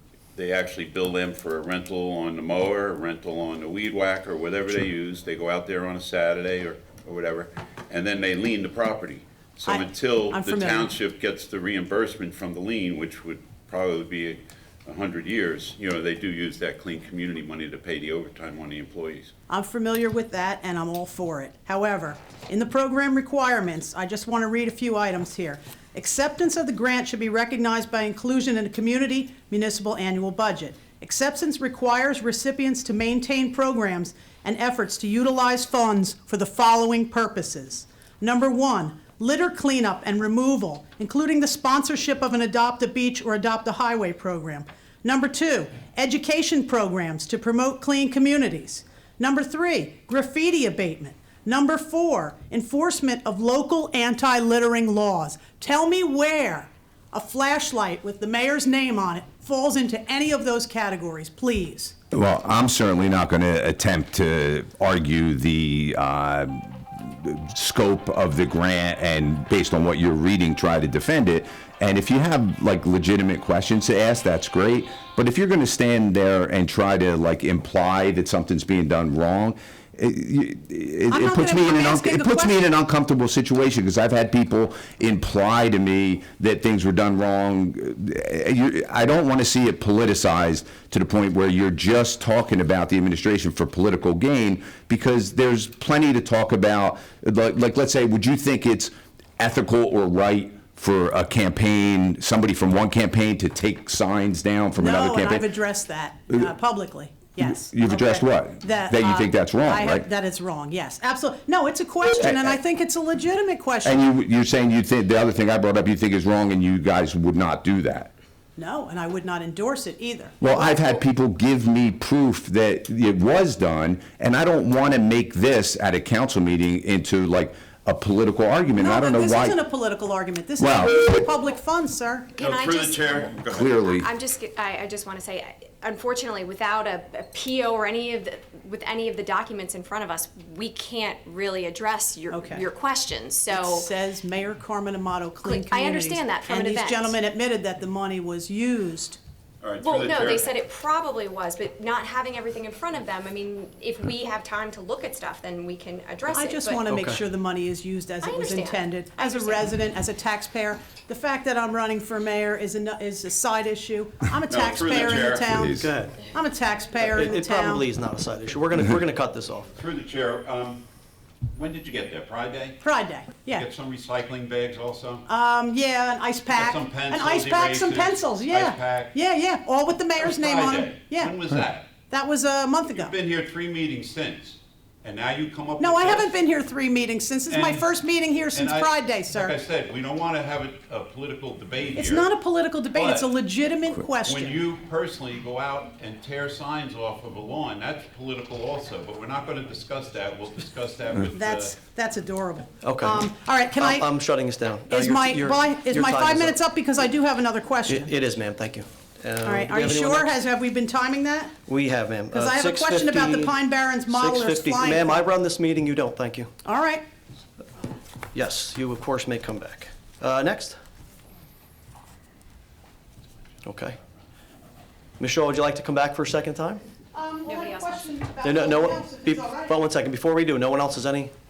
They actually bill them for a rental on the mower, a rental on the weed whacker, whatever they use. They go out there on a Saturday or, or whatever, and then they lien the property. So I- until I'm the familiar. township gets the reimbursement from the lien, which would probably be a hundred years, you know, they do use that clean community money to pay the overtime on the employees. I'm familiar with that and I'm all for it. However, in the program requirements, I just want to read a few items here. Acceptance of the grant should be recognized by inclusion in a community municipal annual budget. Acceptance requires recipients to maintain programs and efforts to utilize funds for the following purposes. Number one, litter cleanup and removal, including the sponsorship of an Adopt a Beach or Adopt a Highway program. Number two, education programs to promote clean communities. Number three, graffiti abatement. Number four, enforcement of local anti littering laws. Tell me where a flashlight with the mayor's name on it falls into any of those categories, please. Well, I'm certainly not going to attempt to argue the uh, scope of the grant and based on what you're reading, try to defend it. And if you have like legitimate questions to ask, that's great. But if you're going to stand there and try to like imply that something's being done wrong, it, it, I'm it not puts gonna- me in I'm an unc asking it a puts me in question. an uncomfortable situation because I've had people imply to me that things were done wrong. Uh, you- I don't want to see it politicized to the point where you're just talking about the administration for political gain because there's plenty to talk about. Like, like let's say, would you think it's ethical or right? For a campaign, somebody from one campaign to take signs down from another No, and campaign. I've addressed that uh, publicly, yes. You've addressed Okay. what? That you uh, think that's wrong, I have- right? That it's wrong, yes, absolutely. No, it's a question, and I think it's a legitimate question. And you, you're saying you think, the other thing I brought up, you think is wrong, and you guys would not do that? No, and I would not endorse it either. Well, I've had people give me proof that it was done, and I don't want to make this at a council meeting into like a political argument. I No, don't know but this isn't a why, political argument. This Wow. is public funds, sir. Can I just, clearly. I'm just, g- I, I just want to say, unfortunately, without a, a PO or any of the, with any of the documents in front of us, we can't really address your, Okay. your questions, so. It says Mayor Carmen Amato Clean Oh. Clean- Communities. I understand that from an And event. these gentlemen admitted that the money was used. All right, through Well, the no, chair. they said it probably was, but not having everything in front of them, I mean, if we have time to look at stuff, then we can address it. I just but- want to make sure the money is used as I it was understand. intended. I As a understand. resident, as a taxpayer, the fact that I'm running for mayor is a, is a side issue. I'm a through the taxpayer in the chair. town. Go ahead. I'm a taxpayer in It the it town. probably is not a side issue. We're gonna, we're gonna cut this off. Through the chair, um, when did you get there? Pride Day? Pride Day, yeah. Get some recycling bags also? Um, yeah, an ice pack. some An ice pencils, pack, some erasers, pencils, ice yeah. pack. Yeah, yeah, all with the mayor's name on Pride them. Day. Yeah, When was that? that was a month ago. Been here three meetings since, and now you come up with No, I this? haven't been here three meetings since. This is my And- first meeting here since And I- Pride Day, Like I sir. said, we don't want to have a, a political debate here. It's not a political debate, it's a But- legitimate question. When you personally go out and tear signs off of a lawn, that's political also, but we're not going to discuss that. We'll discuss that with. uh, That's, that's adorable. Okay. Um, All right, can I'm- I'm I, shutting this down. Uh, is your- my, your- bye- is your my time five is minutes up because I do have another question? It it is, ma'am, thank you. Uh, All right, are you sure? Has, have we been timing that? We have, ma'am. Because Uh, I have a question about the 6:50 Pine Barrens modelers 6:50 flying Ma'am, I thing. run this meeting, you don't, thank you. All right, Yes, you of course may come back. Uh, Next? Okay. Michelle, would you like to come back for a second time? Nobody else wants No, no, no, one- be- but one second, before we do, no one else has any?